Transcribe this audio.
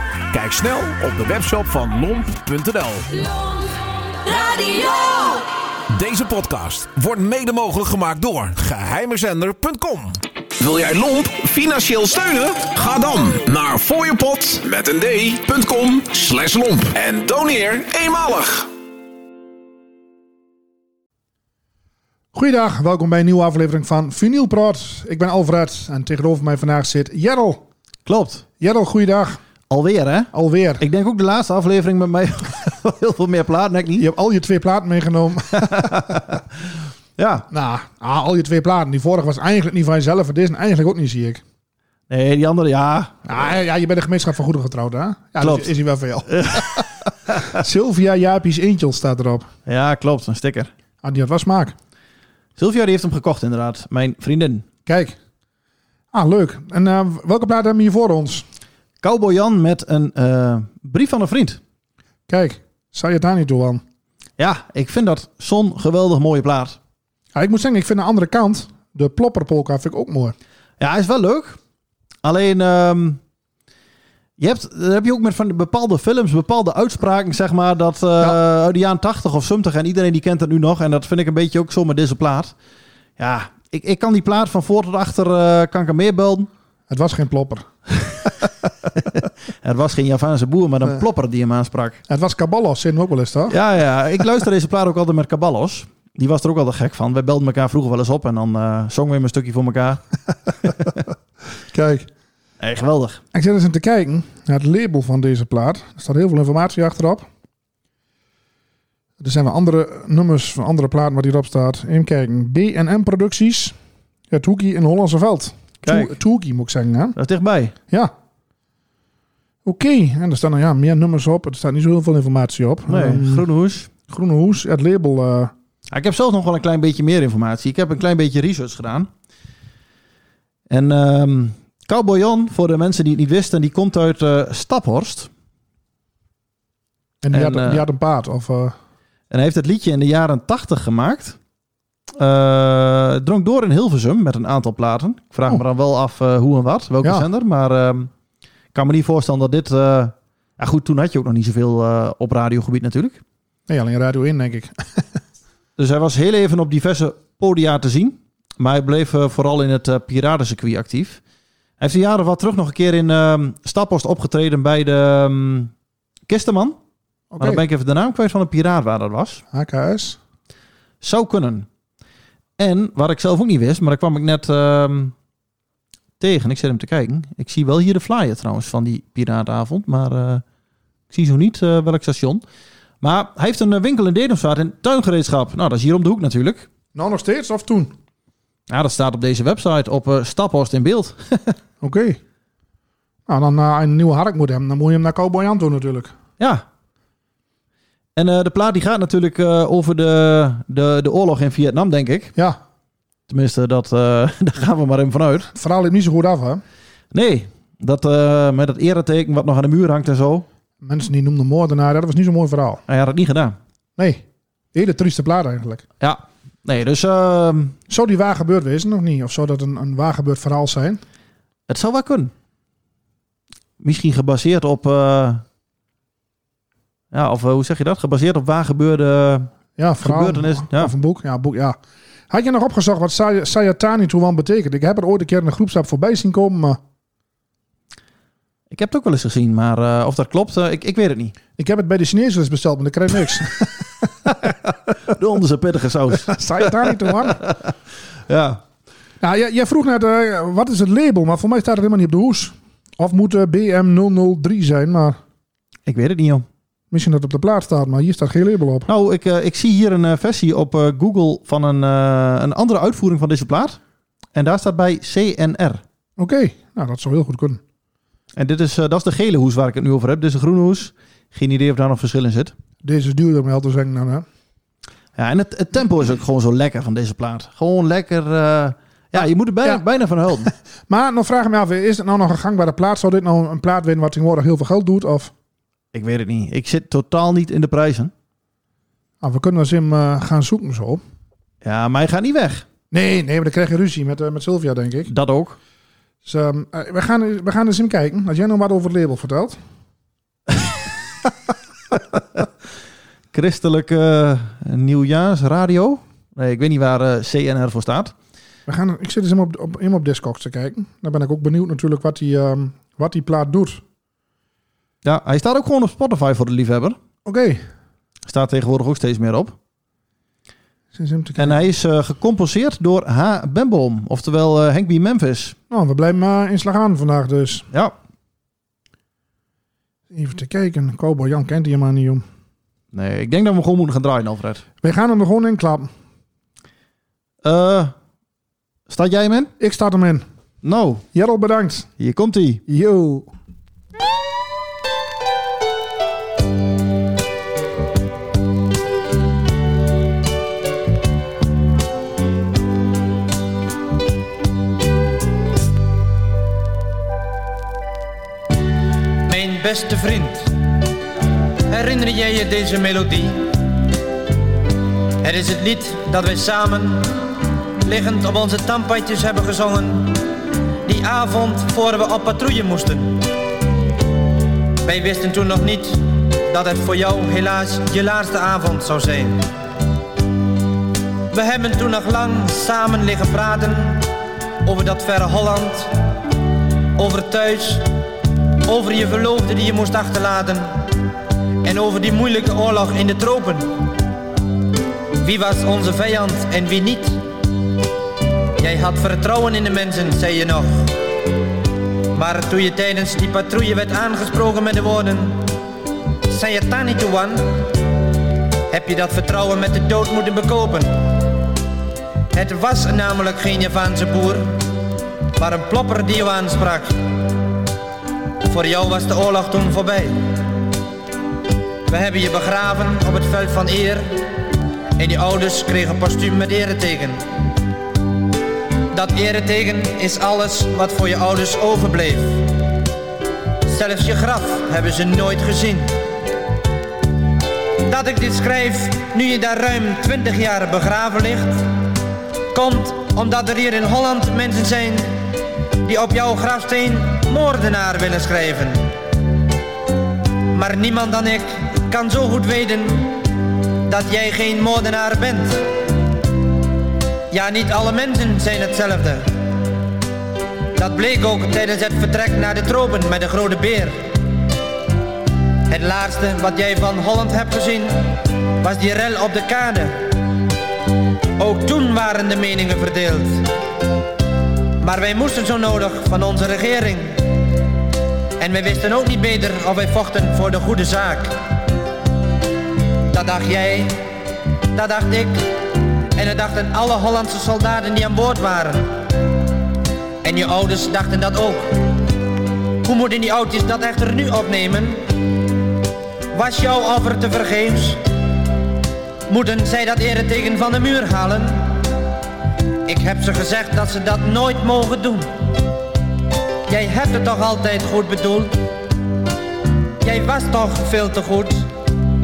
Kijk snel op de webshop van lomp.nl. Radio. Deze podcast wordt mede mogelijk gemaakt door geheimezender.com. Wil jij Lomp financieel steunen? Ga dan naar fooiepot met een d.com slash lomp. En doneer eenmalig. Goeiedag, welkom bij een nieuwe aflevering van Vinyl Praat. Ik ben Alfred en tegenover mij vandaag zit Jerrel. Klopt. Jerrel, goeiedag. Alweer, hè? Alweer. Ik denk ook de laatste aflevering met mij heel veel meer platen, heb ik Je niet. hebt al je twee platen meegenomen. Ja. nou, ah, al je twee platen. Die vorige was eigenlijk niet van jezelf. En deze eigenlijk ook niet, zie ik. Nee, die andere, ja. Ah, ja, je bent de gemeenschap van goederen getrouwd, hè? Ja, Klopt. dat is hij wel voor jou. Sylvia Japies Angel staat erop. Ja, klopt. Een sticker. Ah, die had wel smaak. Sylvia die heeft hem gekocht, inderdaad. Mijn vriendin. Kijk. Ah, leuk. En eh, welke plaat hebben we hier voor ons? Cowboy Jan met een eh, brief van een vriend. Kijk, zou je het daar niet toe aan? Ja, ik vind dat zo'n geweldig mooie plaat. Ah, ik moet zeggen, ik vind de andere kant, de plopperpolka, vind ik ook mooi. Ja, hij is wel leuk. Alleen, ehm, je hebt, daar heb je ook met van die bepaalde films, bepaalde uitspraken, zeg maar, dat eh, Ja. uit de jaren 80 of 70 en iedereen die kent het nu nog. En dat vind ik een beetje ook zo met deze plaat. Ja, ik, ik kan die plaat van voor tot achter, eh, kan ik hem meebelden. Het was geen plopper. Het was geen Javaanse boer, maar een Eh. plopper die hem aansprak. Het was Caballos in ook wel eens, toch? Ja, ja, ik luister deze plaat ook altijd met Caballos. Die was er ook altijd gek van. Wij belden elkaar vroeger wel eens op en dan eh, zongen we hem een stukje voor elkaar. Kijk. Hey, geweldig. Ik zit eens in te kijken naar het label van deze plaat. Er staat heel veel informatie achterop. Er zijn wel andere nummers van andere platen waar die erop staat. Even kijken. B&M Producties. Het Hoekie in Hollandse Veld. Kijk. Het Hoekie moet ik zeggen, hè? Dat is dichtbij. Ja. Oké. En er staan nou ja, meer nummers op. Er staat niet zo heel veel informatie op. Nee, Ehm, groene hoes. Groene Hoes. Het label... eh, Ja, ik heb zelf nog wel een klein beetje meer informatie. Ik heb een klein beetje research gedaan. En ehm Cowboy Jan, voor de mensen die het niet wisten, die komt uit eh, Staphorst. en die, En, had, die eh, had een paard. Of, eh, En hij heeft het liedje in de jaren 80 gemaakt. Eh, het drong door in Hilversum met een aantal platen. Ik vraag Oh. me dan wel af eh, hoe en wat, welke Ja. zender. Maar ehm, ik kan me niet voorstellen dat dit... eh, ja goed, toen had je ook nog niet zoveel eh, op radiogebied natuurlijk. nee, alleen Radio 1, denk ik. Dus hij was heel even op diverse podia te zien. Maar hij bleef eh, vooral in het eh, piratencircuit actief. Hij heeft een jaar of wat terug nog een keer in ehm Staphorst opgetreden bij de ehm, Kisteman. Oké. Maar dan ben ik even de naam kwijt van de piraat waar dat was. HKS. Zou kunnen. En waar ik zelf ook niet wist, maar daar kwam ik net ehm, tegen. Ik zit hem te kijken. Ik zie wel hier de flyer trouwens van die piraatavond. Maar eh, ik zie zo niet eh, welk station. Maar hij heeft een eh, winkel in Dedemsvaart en tuingereedschap. Nou, dat is hier om de hoek natuurlijk. Nou, nog steeds of toen? Ja, dat staat op deze website op eh, Staphorst in beeld. Oké. Nou, dan eh, een nieuwe hark moet hebben. Dan moet je hem naar Cowboy Jan toe natuurlijk. Ja. En eh, de plaat die gaat natuurlijk eh, over de, de, de oorlog in Vietnam, denk ik. Ja, Tenminste, dat, eh, daar gaan we maar even vanuit. het verhaal liep niet zo goed af, hè? Nee, dat, eh, met dat ereteken wat nog aan de muur hangt en zo. Mensen die noemden moordenaar, dat was niet zo'n mooi verhaal. Hij had het niet gedaan. Nee, hele trieste plaat eigenlijk. Ja, nee, dus ehm, Zou die waar gebeurd wezen of niet? Of zou dat een, een waar gebeurd verhaal zijn? het zou wel kunnen. Misschien gebaseerd op... eh, ja, of eh, hoe zeg je dat? Gebaseerd op waar gebeurde... Ja, verhaal. Gebeurtenis, ja. Of een boek. Ja, boek, ja. Had je nog opgezocht wat Say- Sayatani Tuwan betekent? Ik heb het ooit een keer in een groepsapp voorbij zien komen, maar Ik heb het ook wel eens gezien, maar eh, of dat klopt, eh, ik, ik weet het niet. ik heb het bij de Chinezen eens besteld, maar ik kreeg niks. De onderste pittige saus. Sayatani Tuwan. ja. Nou, jij, jij vroeg net, eh, wat is het label? Maar voor mij staat het helemaal niet op de hoes. Of moet eh, BM003 zijn, maar... Ik weet het niet, joh. Misschien dat het op de plaat staat, maar hier staat geen label op. Nou, ik, eh, ik zie hier een eh, versie op eh, Google van een, eh, een andere uitvoering van deze plaat. En daar staat bij CNR. Oké, nou dat zou heel goed kunnen. En dit is, eh, dat is de gele hoes waar ik het nu over heb. Dit is de groene hoes. Geen idee of daar nog verschil in zit. Deze is duurder om wel te zeggen dan, hè? Ja, en het, het tempo is ook gewoon zo lekker van deze plaat. Gewoon lekker... eh, ja, je moet er bijna, Ja. bijna van houden. Maar dan vraag ik me af, is het nou nog een gangbare plaat? Zou dit nou een plaat winnen wat tegenwoordig heel veel geld doet? Of ik weet het niet. Ik zit totaal niet in de prijzen. nou, ah, we kunnen eens hem eh, gaan zoeken zo. Ja, maar hij gaat niet weg. Nee, nee, maar dan krijg je ruzie met, eh, met Sylvia, denk ik. Dat ook. Dus, ehm, eh, we, gaan, we gaan eens hem kijken. Als jij nou wat over het label vertelt. Christelijke eh, nieuwjaarsradio. Nee, ik weet niet waar eh, CNR voor staat. We gaan, ik zit eens helemaal op, op, helemaal op Discogs te kijken. Dan ben ik ook benieuwd natuurlijk wat die, ehm, wat die plaat doet. Ja, hij staat ook gewoon op Spotify voor de liefhebber. Oké, Staat tegenwoordig ook steeds meer op. sinds hem te kijken. En hij is eh, gecompenseerd door H. Bemboom, oftewel eh, Henk B. Memphis. Nou, we blijven maar in slag aan vandaag dus. Ja, Even te kijken. Cowboy Jan kent die helemaal niet, om. nee, ik denk dat we hem gewoon moeten gaan draaien, Alfred. Wij gaan hem er gewoon in klappen. Eh staat jij hem in? Ik start hem in. Nou, Jarl, bedankt. hier komt hij. Yo. Mijn beste vriend, herinner jij je deze melodie? Het is het lied dat wij samen, liggend op onze tandpadjes hebben gezongen. Die avond voor we op patrouille moesten. Wij wisten toen nog niet dat het voor jou helaas je laatste avond zou zijn. We hebben toen nog lang samen liggen praten over dat verre Holland, over thuis over je verloofde die je moest achterlaten. En over die moeilijke oorlog in de tropen. Wie was onze vijand en wie niet? Jij had vertrouwen in de mensen, zei je nog. Maar toen je tijdens die patrouille werd aangesproken met de woorden... Zijn je daar niet toe aan? Heb je dat vertrouwen met de dood moeten bekopen? Het was namelijk geen Javaanse boer, maar een plopper die je aansprak. Voor jou was de oorlog toen voorbij. We hebben je begraven op het veld van eer. En je ouders kregen postuum met ereteken. Dat ereteken is alles wat voor je ouders overbleef. Zelfs je graf hebben ze nooit gezien. Dat ik dit schrijf, nu je daar ruim 20 jaar begraven ligt, komt omdat er hier in Holland mensen zijn die op jouw grafsteen moordenaar willen schrijven. Maar niemand dan ik kan zo goed weten dat jij geen moordenaar bent. Ja, niet alle mensen zijn hetzelfde. Dat bleek ook tijdens het vertrek naar de tropen met de grote beer. Het laatste wat jij van Holland hebt gezien was die rel op de kade. Ook toen waren de meningen verdeeld. Maar wij moesten zo nodig van onze regering. En wij wisten ook niet beter of wij vochten voor de goede zaak. Dat dacht jij, dat dacht ik. En dat dachten alle Hollandse soldaten die aan boord waren. En je ouders dachten dat ook. Hoe moeten die oudjes dat echter nu opnemen? Was jouw offer te vergeefs? Moeten zij dat tegen van de muur halen? Ik heb ze gezegd dat ze dat nooit mogen doen. Jij hebt het toch altijd goed bedoeld? Jij was toch veel te goed?